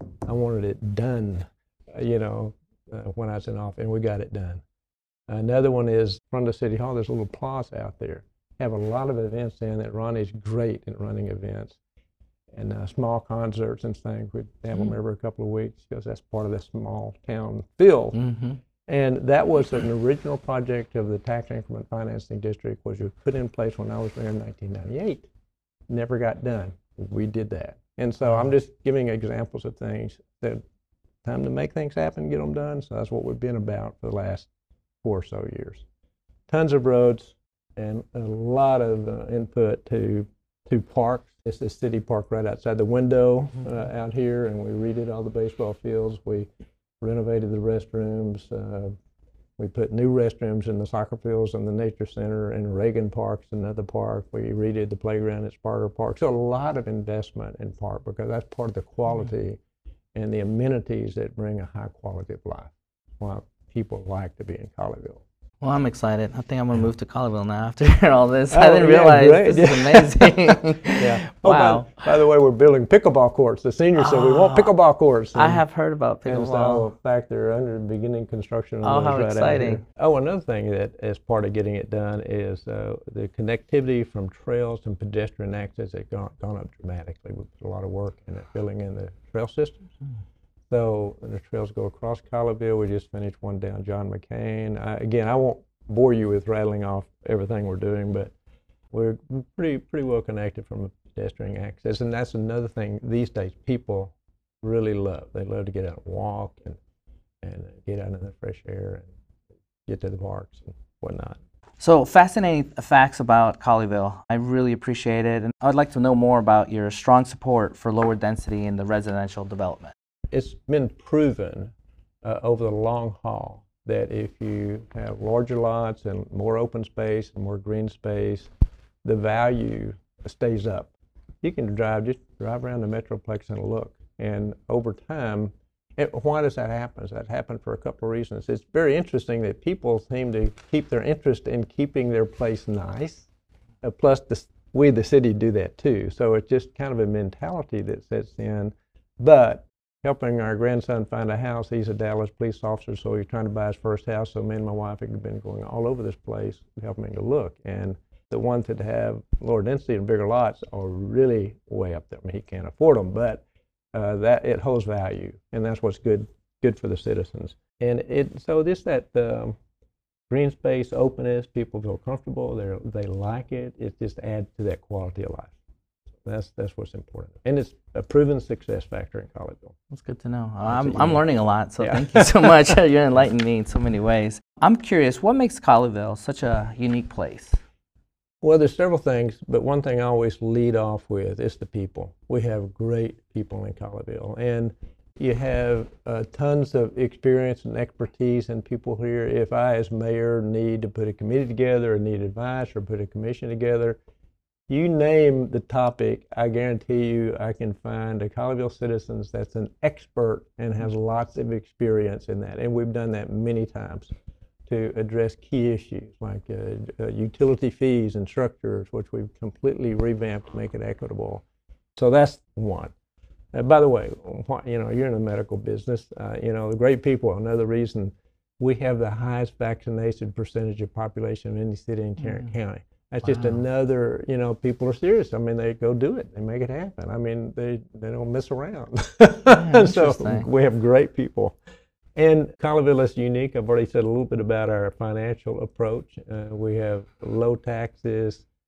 I wanted it done, uh, you know, uh, when I was in office, and we got it done. Another one is from the city hall. There's a little plaza out there. Have a lot of events in it. Ronnie's great at running events and uh, small concerts and things. We have them every couple of weeks because that's part of the small town feel. Mm-hmm. And that was an original project of the tax increment financing district, which was put in place when I was there in 1998. Never got done. We did that. And so I'm just giving examples of things that time to make things happen, get them done. So that's what we've been about for the last four or so years. Tons of roads and a lot of uh, input to to parks It's the city park right outside the window uh, out here, and we redid all the baseball fields. We renovated the restrooms. Uh, we put new restrooms in the soccer fields and the nature center and Reagan Park's another park. We redid the playground at Sparta Park. So a lot of investment in park because that's part of the quality and the amenities that bring a high quality of life. Why people like to be in Colleyville. Well, I'm excited. I think I'm gonna move to Colleyville now after hearing all this. I Oh, didn't yeah, realize great. this is amazing. Yeah. Oh, wow. by, by the way, we're building pickleball courts. The seniors said we want Ah, pickleball courts. I have heard about And so, pickleball. in fact, they're under beginning construction. Oh, how right exciting. Oh, another thing that is part of getting it done is uh, the connectivity from trails and pedestrian access has gone, gone up dramatically. We put a lot of work in it, filling in the trail systems. Hmm. So the trails go across Colleyville. We just finished one down John McCain. I, again, I won't bore you with rattling off everything we're doing, but we're pretty pretty well connected from a pedestrian access, and that's another thing these days people really love. They love to get out and walk and and get out in the fresh air and get to the parks and whatnot. So fascinating facts about Colleyville. I really appreciate it, and I'd like to know more about your strong support for lower density in the residential development. It's been proven uh, over the long haul that if you have larger lots and more open space and more green space, the value stays up. You can drive just drive around the metroplex and look, and over time, it, why does that happen? That happen for a couple of reasons? It's very interesting that people seem to keep their interest in keeping their place nice. Uh, plus, the, we, the city, do that too. So it's just kind of a mentality that sets in. But helping our grandson find a house, he's a Dallas police officer, so he's trying to buy his first house. So me and my wife have been going all over this place, helping to look. And the ones that have lower density and bigger lots are really way up there. I mean, he can't afford them, but uh, that it holds value, and that's what's good good for the citizens. And it so this that um, green space, openness, people feel comfortable. They they like it. It just adds to that quality of life. That's that's what's important, and it's a proven success factor in Colleyville. That's good to know. I'm, I'm learning a lot, so Yeah. thank you so much. You're enlightening me in so many ways. I'm curious, what makes Colleyville such a unique place? Well, there's several things, but one thing I always lead off with is the people. We have great people in Colleyville, and you have uh, tons of experience and expertise and people here. If I, as mayor, need to put a committee together or need advice or put a commission together, you name the topic, I guarantee you I can find a Colleyville citizens that's an expert and has lots of experience in that. And we've done that many times to address key issues like uh, uh, utility fees and structures, which we've completely revamped to make it equitable. So that's one. Uh, by the way, you know, you're in the medical business. Uh, you know, the great people. Another reason we have the highest vaccination percentage of population in any city in Tarrant County. That's just another, you know, people are serious. I mean, they go do it. They make it happen. I mean, they, they don't mess around. so we have great people. And Colleyville is unique. I've already said a little bit about our financial approach. Uh, we have low taxes.